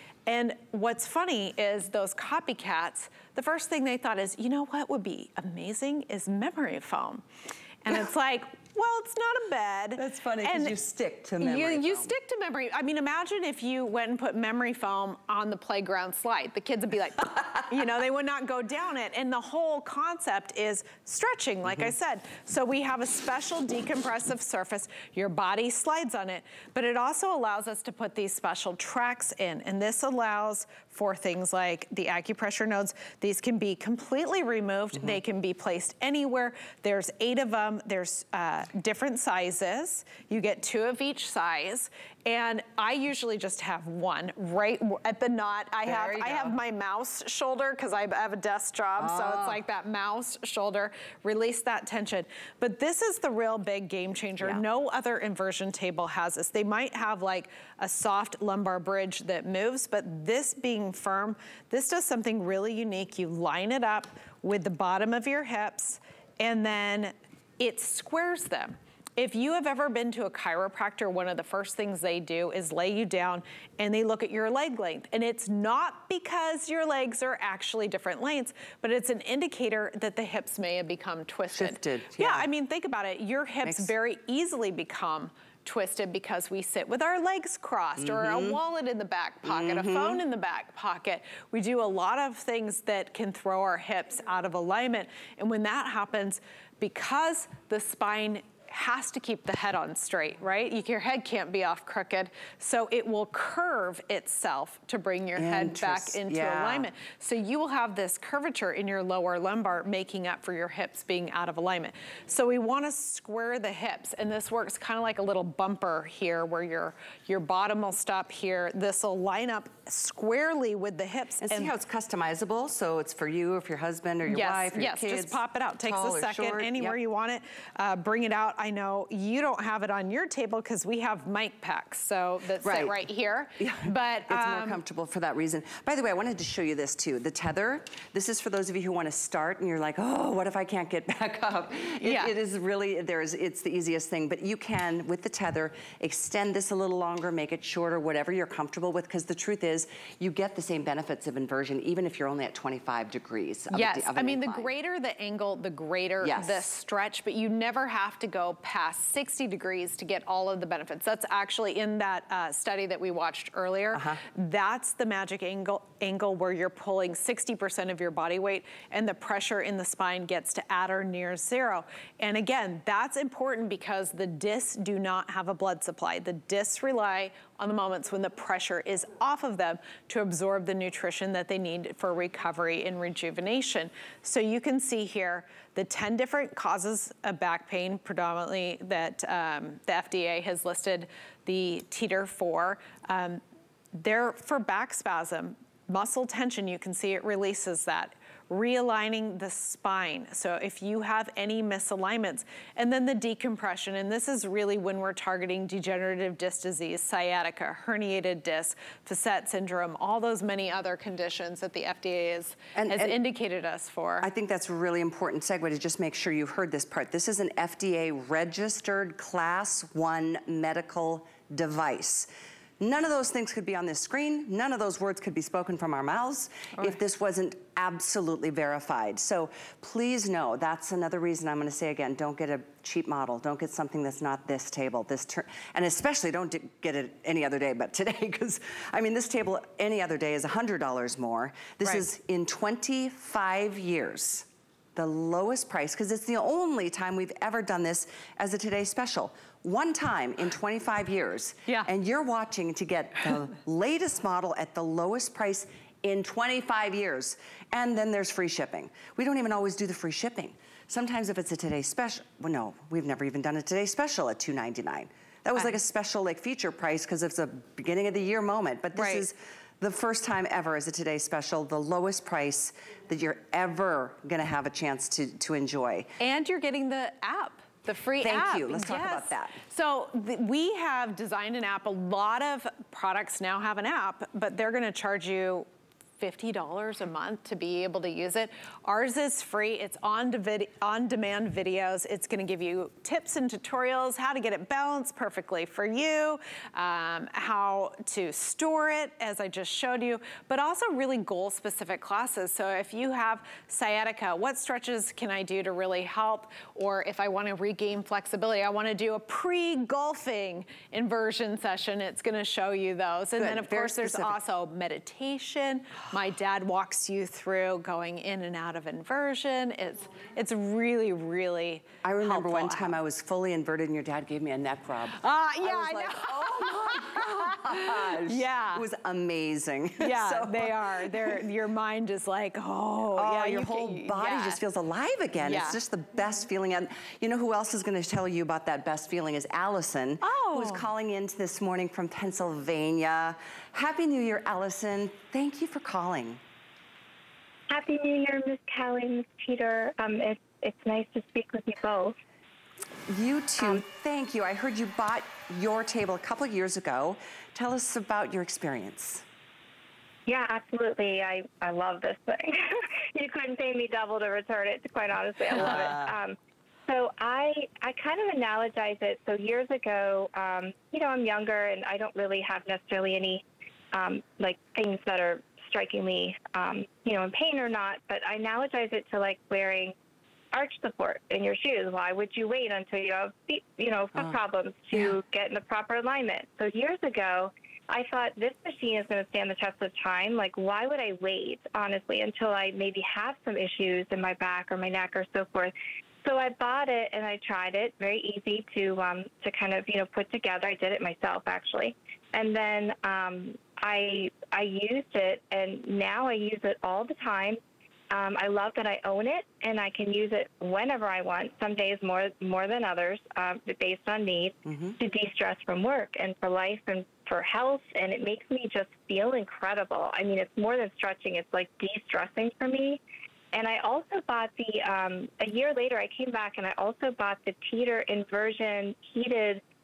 And what's funny is those copycats, the first thing they thought is, you know what would be amazing is memory foam. And it's like, well, it's not a bed. That's funny 'cause And you stick to you- memory You, foam. stick to memory. I mean, imagine if you went and put memory foam on the playground slide. The kids would be like, you know, they would not go down it. And the whole concept is stretching, like I Mm-hmm. said. So we have a special decompressive surface. Your body slides on it, but it also allows us to put these special tracks in. And this allows for things like the acupressure nodes. These can be completely removed. Mm-hmm. They can be placed anywhere. There's eight of them. There's uh, different sizes. You get two of each size. And I usually just have one right at the knot. I There have I have my mouse shoulder because I have a desk job, so Ah. it's like that mouse shoulder. Release that tension. But this is the real big game changer. Yeah. No other inversion table has this. They might have like a soft lumbar bridge that moves, but this being firm, this does something really unique. You line it up with the bottom of your hips, and then it squares them. If you have ever been to a chiropractor, one of the first things they do is lay you down and they look at your leg length. And it's not because your legs are actually different lengths, but it's an indicator that the hips may have become twisted. Shifted, Yeah, yeah. I mean, think about it. Your hips Makes- very easily become twisted because we sit with our legs crossed or a mm-hmm. wallet in the back pocket, a phone mm-hmm. in the back pocket. We do a lot of things that can throw our hips out of alignment. And when that happens, because the spine has to keep the head on straight, right? You- Your head can't be off crooked. So it will curve itself to bring your head back into yeah. alignment. So you will have this curvature in your lower lumbar making up for your hips being out of alignment. So we want to square the hips and this works kind of like a little bumper here where your your bottom will stop here. This will line up squarely with the hips. And, see how it's customizable? So it's for you, or for your husband, or your yes, wife, or yes, your kids. just pop it out. Takes a second, short. anywhere Yep. you want it. Uh, bring it out. I know you don't have it on your table because we have mic packs, so that Right. sit right here. But It's more um, comfortable for that reason. By the way, I wanted to show you this too. The tether, this is for those of you who want to start and you're like, oh, what if I can't get back up? It, Yeah. it is really, there's, it's the easiest thing, but you can, with the tether, extend this a little longer, make it shorter, whatever you're comfortable with, because the truth is, you get the same benefits of inversion, even if you're only at 25 degrees a- Yes, I mean, the greater the angle, the greater Yes. the stretch, but you never have to go past 60 degrees to get all of the benefits. That's actually in that uh, study that we watched earlier. Uh-huh. That's the magic angle, angle where you're pulling 60% of your body weight and the pressure in the spine gets to at or near zero. And again, that's important because the discs do not have a blood supply. The discs rely on the moments when the pressure is off of them to absorb the nutrition that they need for recovery and rejuvenation. So you can see here the 10 different causes of back pain, predominantly that um, the FDA has listed the teeter for. Um, they're for back spasm, muscle tension, you can see it releases that. Realigning the spine. So if you have any misalignments, and then the decompression, and this is really when we're targeting degenerative disc disease, sciatica, herniated disc, facet syndrome, all those many other conditions that the FDA is, And- has and- indicated us for. I think that's a really important segue to just make sure you've heard this part. This is an FDA registered class one medical device. None of those things could be on this screen. None of those words could be spoken from our mouths if this wasn't absolutely verified. So please know that's another reason I'm going to say again, don't get a cheap model. Don't get something that's not this table, this and especially don't get it any other day but today because I mean this table any other day is $100 more. This Right. is in 25 years the lowest price because it's the only time we've ever done this as a Today Special. One time in 25 years. Yeah. And you're watching to get the latest model at the lowest price in 25 years. And then there's free shipping. We don't even always do the free shipping. Sometimes if it's a Today Special, well, no, we've never even done a Today Special at $2.99. That was like a special like feature price because it's a beginning of the year moment. But this Right. is the first time ever as a Today Special, the lowest price that you're ever gonna have a chance to, to enjoy. And you're getting the app, the free Thank app. you. Let's talk about that. So we have designed an app. A lot of products now have an app, but they're going to charge you $50 a month to be able to use it. Ours is free. It's on, vid- on demand videos. It's going to give you tips and tutorials, how to get it balanced perfectly for you, um, how to store it, as I just showed you, but also really goal specific classes. So if you have sciatica, what stretches can I do to really help? Or if I want to regain flexibility, I want to do a pre-golfing inversion session, it's going to show you those. And Good, then of very course there's also meditation. My dad walks you through going in and out of inversion. It's it's really really I remember one time I was fully inverted and your dad gave me a neck rub. Ah, yeah, was I like, know. oh my gosh. Yeah. It was amazing. Yeah, So- they are. They're, your mind is like, oh, Oh, yeah, your you whole can- body yeah. just feels alive again. Yeah. It's just the best feeling. And you know who else is going to tell you about that best feeling is Allison, who's Oh. calling in this morning from Pennsylvania. Happy New Year, Allison. Thank you for calling. Happy New Year, Miss Callie, Miss Teeter. Um, it's it's nice to speak with you both. You too. Um, Thank you. I heard you bought your table a couple of years ago. Tell us about your experience. Yeah, absolutely. I I love this thing. you couldn't pay me double to return it. To quite honestly, I love it. Um, so I I kind of analogize it. So years ago, um, you know, I'm younger and I don't really have necessarily any um, like things that are strikingly, um, you know, in pain or not. But I analogize it to like wearing arch support in your shoes. Why would you wait until you have feet, you know, foot Oh, problems to get in the proper alignment? So years ago, I thought this machine is going to stand the test of time. Like, why would I wait, honestly, until I maybe have some issues in my back or my neck or so forth? So I bought it and I tried it. Very easy to um, to kind of you know put together. I did it myself actually, and then um, I I used it, and now I use it all the time. Um, I love that I own it and I can use it whenever I want. Some days more more than others, um, based on need, to de-stress from work and for life and for health. And it makes me just feel incredible. I mean, it's more than stretching; it's like de-stressing for me. And I also bought the um, a year later. I came back and I also bought the Teeter inversion heated